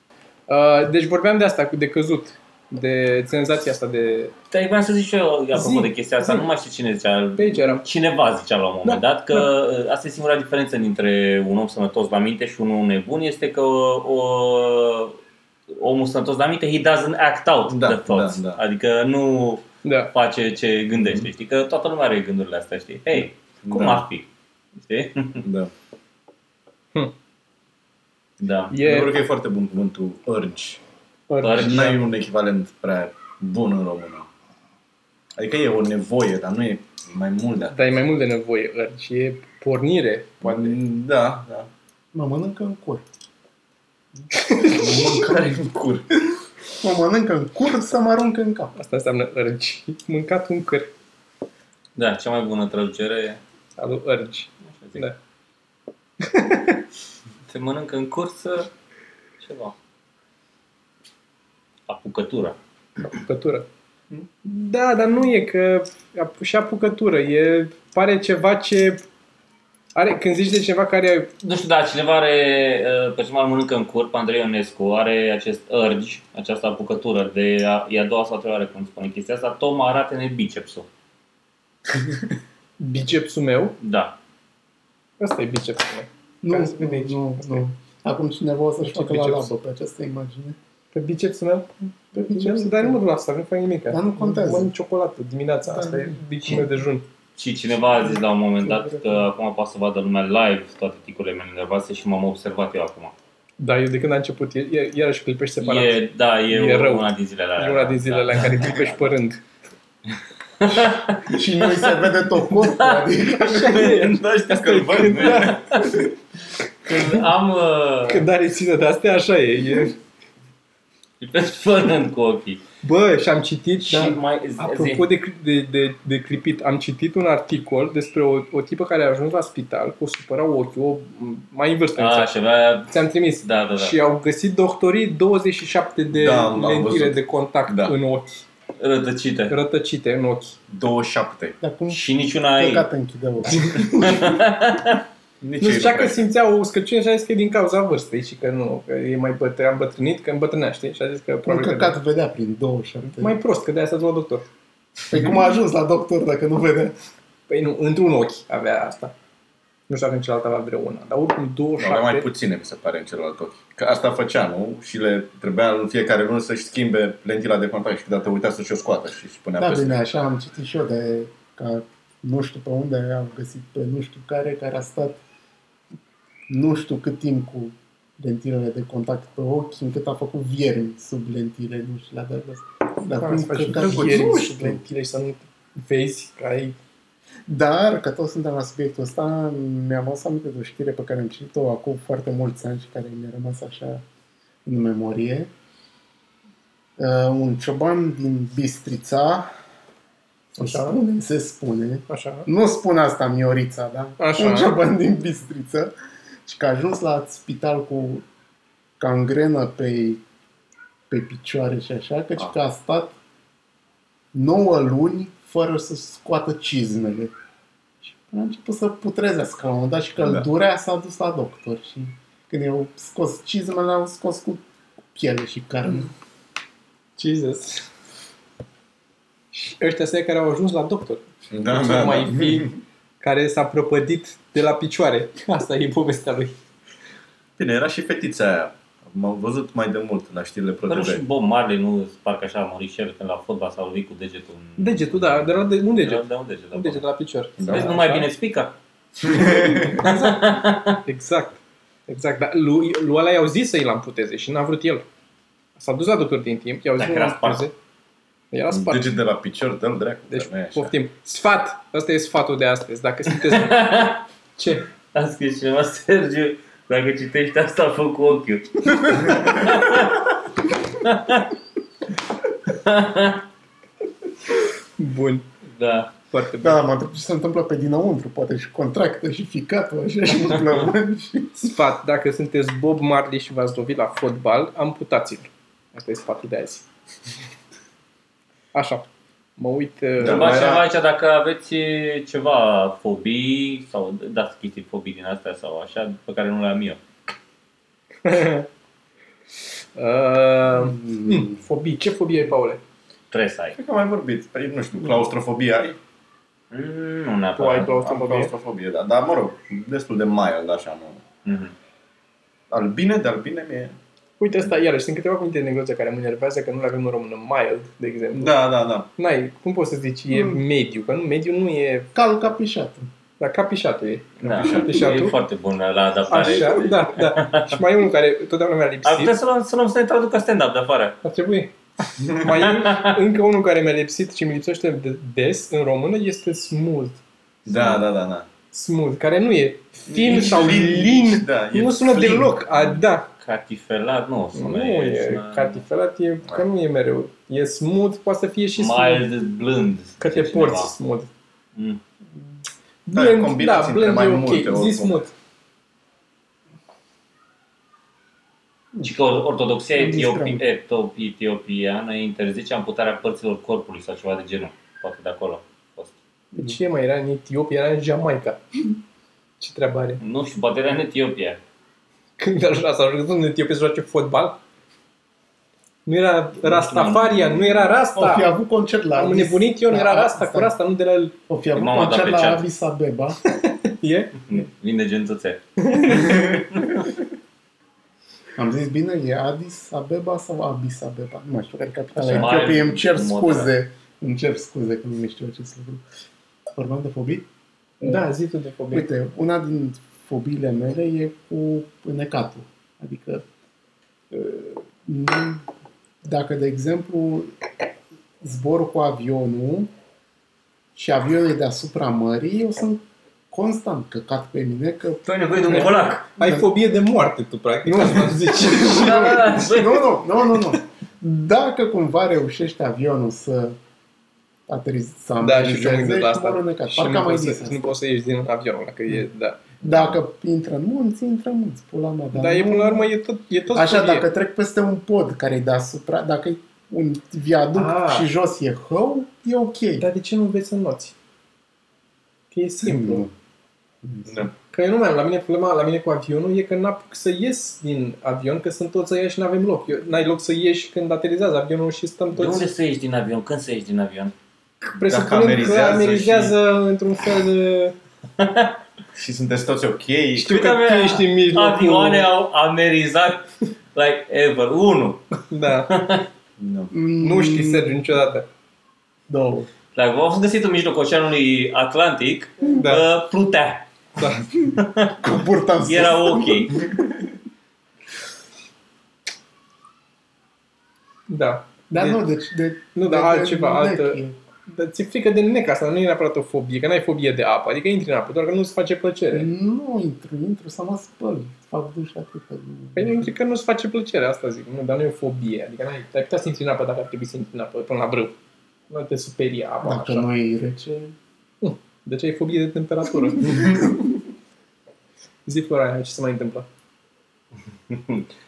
Uh, deci vorbeam de asta, cu de căzut, de senzația asta de... Dar vreau să zic și eu, apropo Zi, de chestia asta, zi. nu mai știu cine zicea, Pe aici eram. cineva zicea la un moment Da, dat că uh, asta e singura diferență dintre un om sănătos la minte și unul nebun, este că o, omul sănătos la minte, he doesn't act out Da, the thoughts. da, da. Adică nu Da. face ce gândește, știi? Că toată lumea are gândurile astea, știi? Hei, cum Da. ar fi? Știi? da. Da. E- Eu cred că e foarte bun cuvântul urge. Doar- Nu ai un echivalent prea bun în română. Adică e o nevoie, dar nu e mai mult de atât. Dar e mai mult de nevoie, urge, e pornire, poate. Da, da. Mă mănâncă în cur. Mâncare în cur. Mă mănâncă în cur să mă arunc în cap. Asta înseamnă urge. Mâncat un căr, Da, cea mai bună traducere, al lui urge. așa zic, Da. te mănâncă în cursă ceva. Apucătura. apucătură. Da, dar nu e că ap- și apucătură. E, pare ceva ce are, când zici de ceva care Nu știu, da, cineva are, uh, personal mănâncă în curp, Andrei Ionescu, are acest urge, această apucătură de, a, e a doua sau a treia oară când spune chestia asta, Toma arată-ne bicepsul. bicepsul meu, Da. ăsta e bicepsul meu. Nu, Care se nu, vede aici. nu, Asta e. nu. Acum cineva o să-și Deci, facă la biceps. labă pe această imagine. Pe bicepsul meu? Pe Bicepsul dar nu mă duc la asta, nu fac nimic. Dar nu contează. Mănânc ciocolată dimineața, Da. asta e bicepsul meu dejun. Și cineva a zis la un moment dat că acum poate să vadă lumea live toate ticurile mele nervoase și m-am observat eu acum. Da, eu de când a început, e, e, iarăși clipești separat. E, E, da, e, E e rău. una din zilele alea. Da. e una din zilele în care clipești pe rând. Și nu-i se vede tot corpul, adică... Da, știi că îl văd. nu e? Când am... Uh, Când are țină de astea, așa e. e... Clipesc părând cu ochii. Bă, și am Da. citit și Și mai zi, Da. Apropo de, cli- de, de, de clipit, am citit un articol despre o, o tipă care a ajuns la spital cu o supăra ochiul, o, mai în vârstă. A, A, și avea... Ți-am trimis. Da, da, da. Și au găsit doctorii 27 de Da, am- am lentile văzut. de contact Da. în ochi, Rătăcite. rătăcite în ochi. 27. Dar cum Și niciuna ei. păcat închide ochii. Nici Nu ei știa prea. că simțea o scăciune și a zis că e din cauza vârstei și că nu, că e mai bătă, am bătrânit, că îmbătrânea, știi? Și a zis că Un probabil că da. căcat vedea prin 27. mai prost, că de asta la doctor. Păi cum a ajuns la doctor dacă nu vedea? Păi nu, într-un ochi avea asta. Nu știu dacă în celălalt avea vreo una, dar oricum Nu, avea 27. mai puține, mi se pare, în celălalt ochi. Că asta făcea, nu? Și le trebuia în fiecare lună să-și schimbe lentila de contact și câteodată uita să-și o scoată și își punea Da, peste. bine, așa am citit și eu de ca nu știu pe unde am găsit pe nu știu care, care a stat nu știu cât timp cu lentilele de contact pe ochi, încât a făcut viermi sub lentile, nu știu la dar Dar Cum cum să faci că, un viermi viermi sub și lentile. lentile și să nu vezi că ai... Dar, că tot suntem la subiectul ăsta, mi-am adus aminte de o știre pe care am citit-o acum foarte mulți ani și care mi-a rămas așa în memorie. Uh, un cioban din Bistrița, se Așa. spune, se spune, Așa. nu spun asta Miorița, da? Așa. Un cioban din Bistriță și că a ajuns la spital cu cangrenă pe, pe picioare și așa, căci Ah. că a stat 9 luni fără să scoată cizmele. Și a început să putreze scaunul, dar și că Da. îl durea s-a dus la doctor și când i-au scos cizmele, au scos cu piele și carne. Jesus. Și ăștia sunt care au ajuns la doctor. Da, Cel da, mai da. fi care s-a prăpădit de la picioare. Asta e povestea lui. Bine, era și fetița aia. M-am văzut mai de mult la știrile pro Dar TV. și Bob Marley nu parcă așa a murit și el când la fotbal s-a lovit cu degetul. în- Degetul, da, de la de, un De la, deget. de un deget, da, Un deget de la picior. Da. Vezi, nu mai bine spica. Exact. Exact, dar lui, lui ăla i-au zis să-i l'amputeze și n-a vrut el. S-a dus la doctor din timp, i-au zis Dacă să-l era spart. amputeze. Era Un spart. Deget de la picior, dă-l dracu. Deci, femeia, Da, așa. poftim. Sfat! Asta e sfatul de astăzi. Dacă sunteți... Ce? A scris cineva, Sergiu, dacă citești asta, fă cu ochiul. Bun. Da. Foarte bun. Da, mă întreb ce se întâmplă pe dinăuntru, poate și contractă și ficatul așa și plămân și... Sfat. Dacă sunteți Bob Marley și v-ați lovit la fotbal, amputați-l. Asta e sfatul de azi. Așa. Mă uit... uh, Da, Întreba mai cineva era- aici dacă aveți e, ceva fobii sau dați chestii fobii din astea sau așa, pe care nu le am eu. Uh, hmm, fobii. Ce fobie ai, Paule? Trebuie să ai. Cred că am mai vorbit. Păi, nu știu, claustrofobia ai? Mm, nu Tu ai neapărat. Am claustrofobie? claustrofobie, da. Dar, mă rog, destul de mild, așa, nu. Mhm. Albine, de albine mi-e... Uite asta, iarăși, sunt câteva cuvinte din engleză care mă enervează că nu le avem în română. Mild, de exemplu. Da, Hmm. da, da. N-ai, cum poți să zici, e Mm. mediu, că nu, mediu nu e, Cal ca pișatul. dar ca pișatul e. Da. Și E atunci? foarte bun la la adaptare. Așa, da, da. Și mai e unul care totdeauna mi-a Ar lipsit. putea să luăm, să luăm să ne traducă stand-up de afară. Ar trebui. Mai e încă unul care mi-a lipsit și mi lipsește de- des în română este smooth. Da, da, da, da. Smooth, care nu e fin Lin- sau lin- lin. da, e Nu sună flin. deloc. A, da. Catifelat, nu o să Nu mai e sună- catifelat, e, că nu e mereu. E smooth, poate să fie și smooth. Mild, blând. Că te zice cineva. porți smooth. Mm. Da, e Blend, combinație da, între blend mai e multe, ok. Zi oricum. smooth. Mm. Și că ortodoxia Îmi distram. etiopi, etop, etiopiană interzice amputarea părților corpului sau ceva de genul. Poate de acolo. a fost. De ce mai era în Etiopia? Era în Jamaica. Ce treabă are? Nu știu, poate era în Etiopia. Când a ajuns, a ajuns în Etiopia să joace fotbal? Nu era Rastafaria, nu era O fi Rasta. avut concert la... Am Addis- nebunit eu, nu la- era Rasta cu stai. Rasta, nu de la... O fi avut Mama, da, concert pe la chat. Addis Abeba. E? Vinde gențățe. Am zis bine, e Addis Abeba sau Abis Abeba? Nu mai știu care e capitala Mai Etiopiei. Îmi cer moderat. scuze. Îmi cer scuze că nu mi știu acest lucru. Vorbeam de fobii? Da, zi tu de fobie. Uite, una din fobiile mele e cu înecatul. Adică, uh, nu- dacă, de exemplu, zbor cu avionul și avionul e deasupra mării, eu sunt constant căcat pe mine că... Tu ai nevoie de un colac. Ai fobie de moarte tu, practic. Da. Nu, asta zici. Da, da, da. Nu, nu, nu, nu, nu. Dacă cumva reușește avionul să ateriz, să Da, și eu mă amerizeze, gândesc la și mor în asta. necat. Și Parcă nu am mai poți, zis să, asta. nu poți să ieși din avion, dacă e, da. Dacă intră în munți, intră în munți, pula mea. Dar Da, e, nu- până la urmă, e tot, e tot Așa, fobie. dacă trec peste un pod care e deasupra, dacă e un viaduct Ah. și jos e hău, e ok. Dar de ce nu înveți să noți? Că e simplu. Nu. Da. Că eu nu mai am. La mine problema la mine cu avionul e că n-apuc să ies din avion, că sunt toți ăia și n-avem loc. Eu, n-ai loc să ieși când aterizează avionul și stăm De unde toți să ieși din avion? Când să ieși din avion? presupunând că amerizează amerizează într-un fel de... Și sunteți toți ok. Știu. Știu că tu ești în mijlocul... Avioane au amerizat like ever. Unu. Da. Nu. Mm, Nu știi, Sergiu, niciodată. Două. Dacă v-am găsit în mijlocul Oceanului Atlantic, Da. uh, plutea. Da. Cu burta în sus. Era ok. Da. Dar E- nu, deci de... Nu, de, dar de altceva, nec altă... e. Dar ți-e frică de nec asta, nu e neapărat o fobie, că n-ai fobie de apă, adică intri în apă, doar că nu-ți face plăcere. Nu intru, intru să mă spăl. Fac duș la atât. Păi eu cred că nu-ți face plăcere, asta zic, nu, dar nu e o fobie, adică n-ai, ai putea să intri în apă dacă ar trebui să intri în apă, până la brâu. Nu te speria apa, Dacă așa. nu e rece, De ce ai fobie de temperatură? Zi, Floraia, ce se mai întâmplă?